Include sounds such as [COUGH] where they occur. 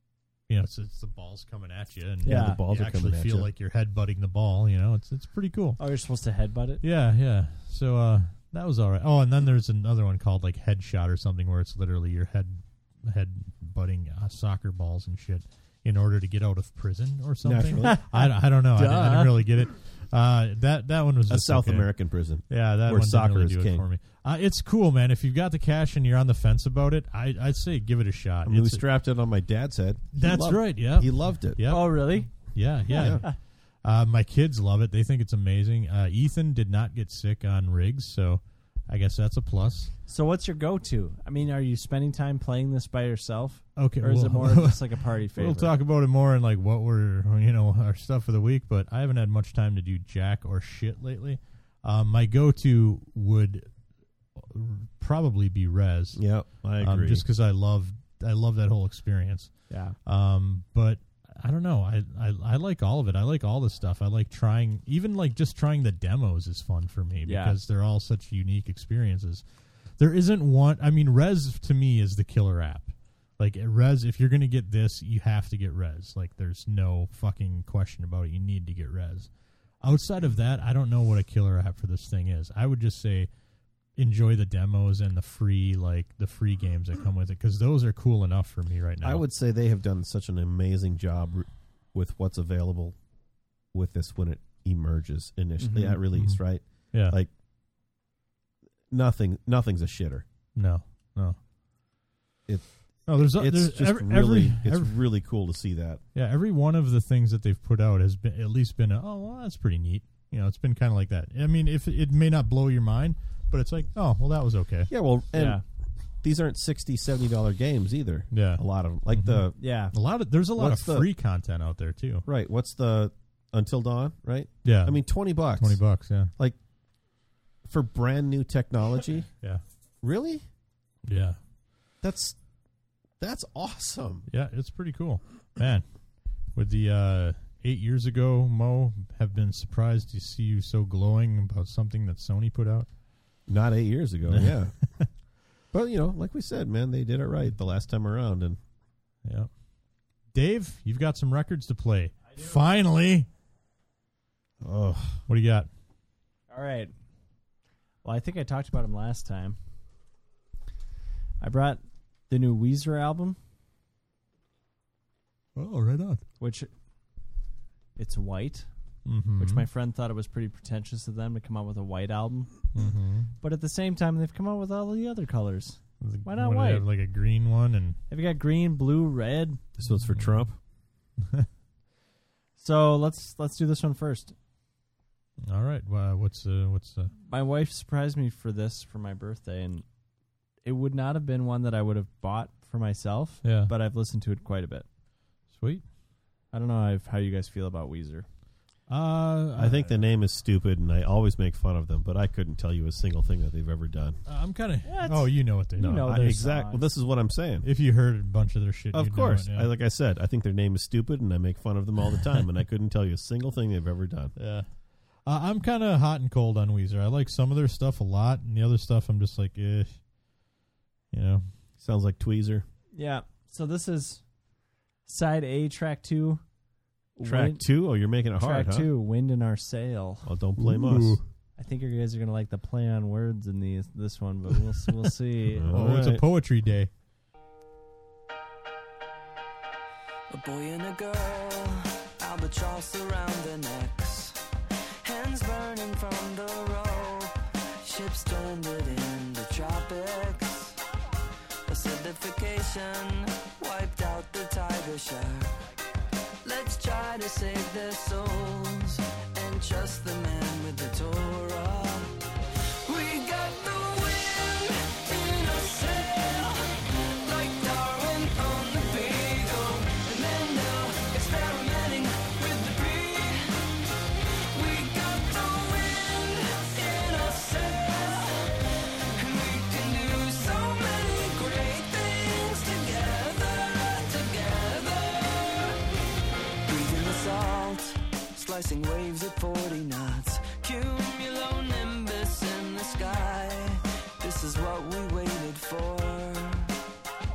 you know, it's, it's the balls coming at you, and Yeah, the you balls are actually coming at feel you. like you're headbutting the ball. You know, it's it's pretty cool. Oh, you're supposed to headbutt it. Yeah, yeah. So uh that was all right. Oh, and then there's another one called like headshot or something where it's literally your head head butting uh, soccer balls and shit in order to get out of prison or something. Naturally. I, [LAUGHS] I don't know. I, didn't, I Duh. didn't really get it. Uh, that that one was A just South okay. American prison. Yeah, that where one soccer didn't really is do king. it for me. Uh, it's cool, man. If you've got the cash and you're on the fence about it, I, I'd say give it a shot. I mean, we It's- strapped it on my dad's head. He that's loved- right. Yeah, He loved it. yeah, Oh, really? yeah, yeah. Uh, my kids love it. They think it's amazing. Uh, Ethan did not get sick on rigs, so I guess that's a plus. So, what's your go-to? I mean, are you spending time playing this by yourself, Okay, or is well- it more [LAUGHS] just like a party favorite? [LAUGHS] We'll talk about it more in like what we're you know our stuff for the week, but I haven't had much time to do jack or shit lately. Um, my go-to would probably be Res, Yep, I agree. um, just because I love I love that whole experience. Yeah. Um, but I don't know. I, I I like all of it. I like all this stuff. I like trying, even like just trying the demos is fun for me Yeah. because they're all such unique experiences. There isn't one. I mean, Res to me is the killer app. Like Res, if you're gonna get this, you have to get Res. Like there's no fucking question about it. You need to get Res. Outside of that, I don't know what a killer app for this thing is. I would just say enjoy the demos and the free like the free games that come with it because those are cool enough for me right now. I would say they have done such an amazing job r- with what's available with this when it emerges initially Mhm, at release, mhm. right? yeah Like nothing, nothing's a shitter. No, no. It- no, there's, It's there's just every, really, every, it's every- really cool to see that. yeah, every one of the things that they've put out has been at least been a, oh, well, that's pretty neat. You know, it's been kind of like that. I mean, if it may not blow your mind, but it's like, oh, well, that was okay. Yeah, well, and yeah. these aren't 60 70 dollar games either. Yeah. Mm-hmm. a lot of them. Like the Yeah. A lot of there's a lot What's of the- free content out there too. right. What's the Until Dawn? Right. Yeah, I mean, twenty bucks. twenty bucks. Yeah, for brand new [LAUGHS] technology. yeah, really? yeah, That's that's awesome. yeah. It's pretty cool, man. Would the uh, eight years ago Mo have been surprised to see you so glowing about something that Sony put out? Not eight years [LAUGHS] ago. Yeah. But you know, like we said, man, they did it right the last time around, and Yeah. Dave, you've got some records to play. Finally. oh, What do you got? All right. Well, I think I talked about him last time. I brought the new Weezer album, Oh, right on. which it's white. Mm-hmm. Mm-hmm. which my friend thought it was pretty pretentious of them to come out with a white album. Mm-hmm. But at the same time, they've come out with all the other colors. Why not white? Have, like a green one and They've got green, blue, red. This was for Trump. [LAUGHS] So let's let's do this one first. all right. Well, what's uh, what's uh, My wife surprised me for this for my birthday, and it would not have been one that I would have bought for myself. Yeah. But I've listened to it quite a bit. sweet? I don't know if- how you guys feel about Weezer. Uh, I think the name is stupid, and I always make fun of them, but I couldn't tell you a single thing that they've ever done. I'm kind of. What? Oh, you know what they You do. know I- their exact- songs. Well, this is what I'm saying. If you heard a bunch of their shit, of you'd know course, it, I, like I said, I think their name is stupid, and I make fun of them all the time, and I couldn't tell you a single thing they've ever done. Yeah. Uh, I'm kind of hot and cold on Weezer. I like some of their stuff a lot, and the other stuff I'm just like, eh. You know? Sounds like Tweezer. Yeah. So this is side A, track two. Track Wind- two. Oh, you're making it track hard, huh? two, Wind in Our Sail. Well, don't blame Ooh. us. I think you guys are gonna like the play on words in the this one, but we'll we'll see. All Oh, it's a right. poetry day. A boy and a girl, albatross around their necks, hands burning from the rope, ships stranded in the tropics. Acidification wiped out the tiger shark. Let's try to save their souls and trust the man with the Torah. We got the wind in our sail, like Darwin on the Beagle. And Mendel experimenting with the breed. We got the wind in our sail, and we can do so many great things together, together. Breathing the salt, slicing waves at 40 knots. Cumulonimbus in the sky. This is what we waited for.